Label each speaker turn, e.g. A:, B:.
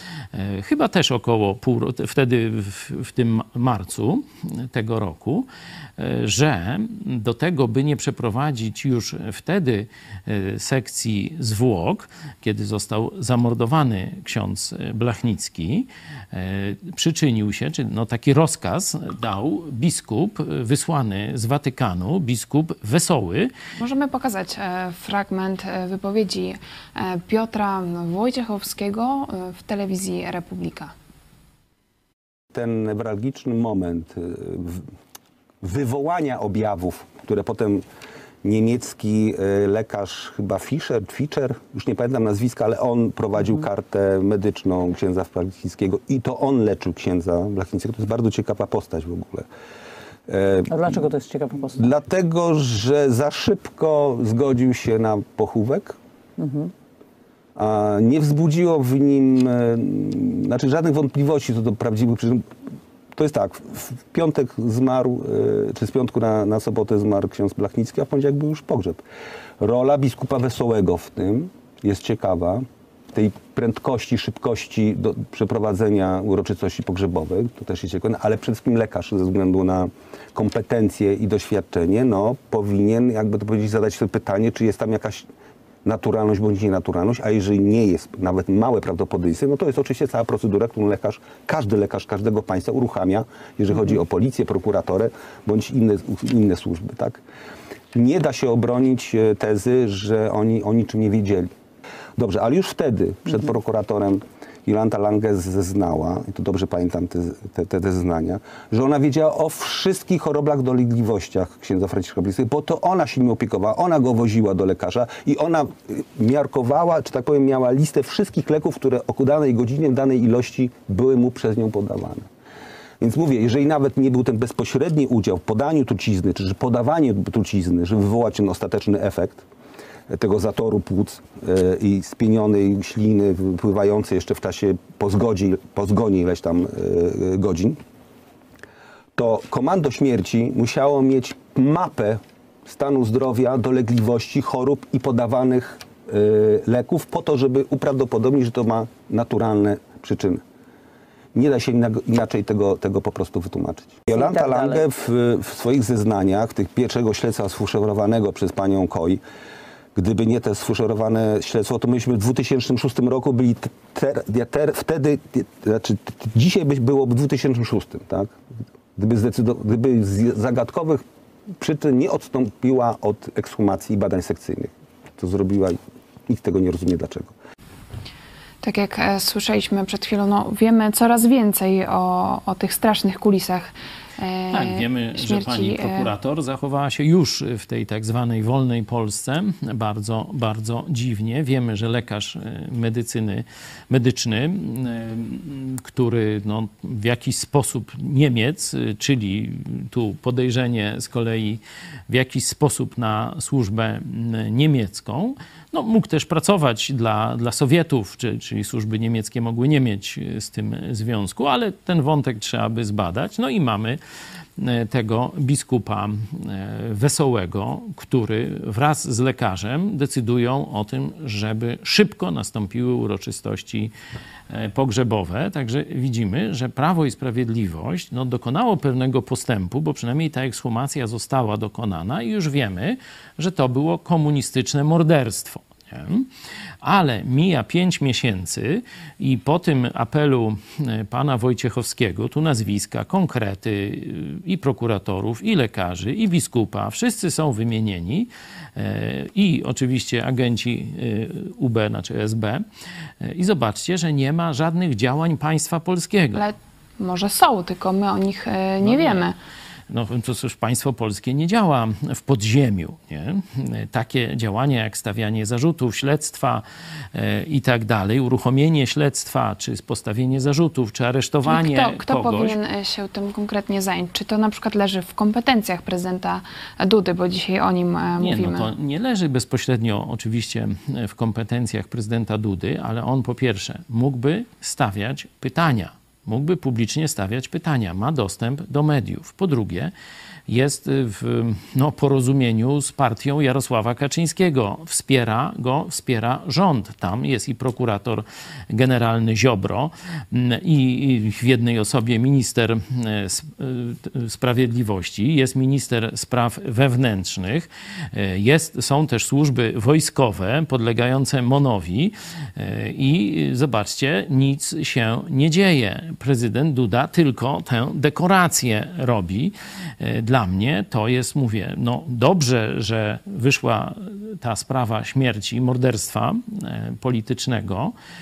A: E, Chyba też około pół, wtedy w, w tym marcu tego roku, e, że do tego, by nie przeprowadzić już wtedy e, sekcji zwłok, kiedy został zamordowany ksiądz Blachnicki, przyczynił się, czy no taki rozkaz dał biskup wysłany z Watykanu, biskup Wesoły,
B: Możemy pokazać e, fragment e, wypowiedzi e, Piotra Wojciechowskiego w telewizji Republika.
C: ten newralgiczny moment wywołania objawów, które potem niemiecki lekarz, chyba Fischer, Fischer, już nie pamiętam nazwiska, ale on prowadził kartę medyczną księdza Blachnickiego i to on leczył księdza Blachnickiego. To jest bardzo ciekawa postać w ogóle.
D: A dlaczego to jest ciekawa postać?
C: Dlatego, że za szybko zgodził się na pochówek. A nie wzbudziło w nim e, znaczy żadnych wątpliwości co do prawdziwych przyczyn. To jest tak, w w piątek zmarł, e, czy z piątku na, na sobotę zmarł ksiądz Blachnicki, a w poniedziałek był już pogrzeb. Rola biskupa Wesołego w tym jest ciekawa. Tej prędkości, szybkości do przeprowadzenia uroczystości pogrzebowych, to też jest ciekawe, ale przede wszystkim lekarz ze względu na kompetencje i doświadczenie, no powinien, jakby to powiedzieć, zadać sobie pytanie, czy jest tam jakaś naturalność bądź nienaturalność, a jeżeli nie jest nawet małe prawdopodobieństwo, no to jest oczywiście cała procedura, którą lekarz, każdy lekarz każdego państwa uruchamia, jeżeli chodzi o policję, prokuratorę bądź inne, inne służby, tak? Nie da się obronić e, tezy, że oni o niczym nie wiedzieli. Dobrze, ale już wtedy przed prokuratorem Jolanta Lange zeznała, i tu dobrze pamiętam te, te, te, zeznania, że ona wiedziała o wszystkich chorobach, dolegliwościach księdza Franciszka Blisy, bo to ona się nim opiekowała, ona go woziła do lekarza i ona y, miarkowała, czy tak powiem, miała listę wszystkich leków, które o danej godzinie, w danej ilości były mu przez nią podawane. Więc mówię, jeżeli nawet nie był ten bezpośredni udział w podaniu trucizny, czy podawaniu trucizny, żeby wywołać ten ostateczny efekt tego zatoru płuc yy, i spienionej śliny wypływającej jeszcze w czasie po, zgodzi, po zgonie ileś tam yy, godzin, to komando śmierci musiało mieć mapę stanu zdrowia, dolegliwości, chorób i podawanych leków po to, żeby uprawdopodobnić, że to ma naturalne przyczyny. Nie da się inaczej tego, tego po prostu wytłumaczyć. Jolanta tak Lange w, w, swoich zeznaniach, tych pierwszego śledztwa sfuszerowanego przez panią Koi, gdyby nie te sfuszerowane śledztwo, to myśmy w 2006 roku byli ter, ter, wtedy, znaczy dzisiaj byś było w 2006, tak? Gdyby, gdyby z zagadkowych przyczyn nie odstąpiła od ekshumacji i badań sekcyjnych. To zrobiła i nikt tego nie rozumie dlaczego.
B: Tak jak e, słyszeliśmy przed chwilą, no, wiemy coraz więcej o, o tych strasznych kulisach. E,
A: tak, wiemy,
B: śmierci.
A: że pani prokurator zachowała się już w tej tak zwanej wolnej Polsce bardzo, bardzo dziwnie. Wiemy, że lekarz e, medycyny, medyczny, e, który no, w jakiś sposób Niemiec, czyli tu podejrzenie z kolei w jakiś sposób na służbę niemiecką, no, mógł też pracować dla, dla Sowietów, czy, czyli służby niemieckie mogły nie mieć z tym związku, ale ten wątek trzeba by zbadać. No i mamy tego biskupa e, Wesołego, który wraz z lekarzem decydują o tym, żeby szybko nastąpiły uroczystości e, pogrzebowe. Także widzimy, że Prawo i Sprawiedliwość no, dokonało pewnego postępu, bo przynajmniej ta ekshumacja została dokonana i już wiemy, że to było komunistyczne morderstwo. Ale mija pięć miesięcy i po tym apelu e, pana Wojciechowskiego, tu nazwiska, konkrety e, i prokuratorów, i lekarzy, i biskupa, wszyscy są wymienieni e, i oczywiście agenci UB, znaczy SB. I zobaczcie, że nie ma żadnych działań państwa polskiego.
B: Ale może są, tylko my o nich nie no wiemy. Nie
A: no to cóż, państwo polskie nie działa w podziemiu. Nie? Takie działania jak stawianie zarzutów, śledztwa e, i tak dalej, uruchomienie śledztwa, czy postawienie zarzutów, czy aresztowanie
B: kto, kto
A: kogoś.
B: powinien e, się tym konkretnie zająć? Czy to na przykład leży w kompetencjach prezydenta Dudy, bo dzisiaj o nim e,
A: nie,
B: mówimy?
A: No to nie leży bezpośrednio oczywiście w kompetencjach prezydenta Dudy, ale on po pierwsze mógłby stawiać pytania mógłby publicznie stawiać pytania, ma dostęp do mediów. Po drugie, jest w no, porozumieniu z partią Jarosława Kaczyńskiego. Wspiera go, wspiera rząd. Tam jest i prokurator generalny Ziobro i w jednej osobie minister e, e, sprawiedliwości, jest minister spraw wewnętrznych, e, jest, są też służby wojskowe podlegające Monowi i zobaczcie, nic się nie dzieje. Prezydent Duda tylko tę dekorację robi dla mnie to jest, mówię, no dobrze, że wyszła ta sprawa śmierci, morderstwa e, politycznego,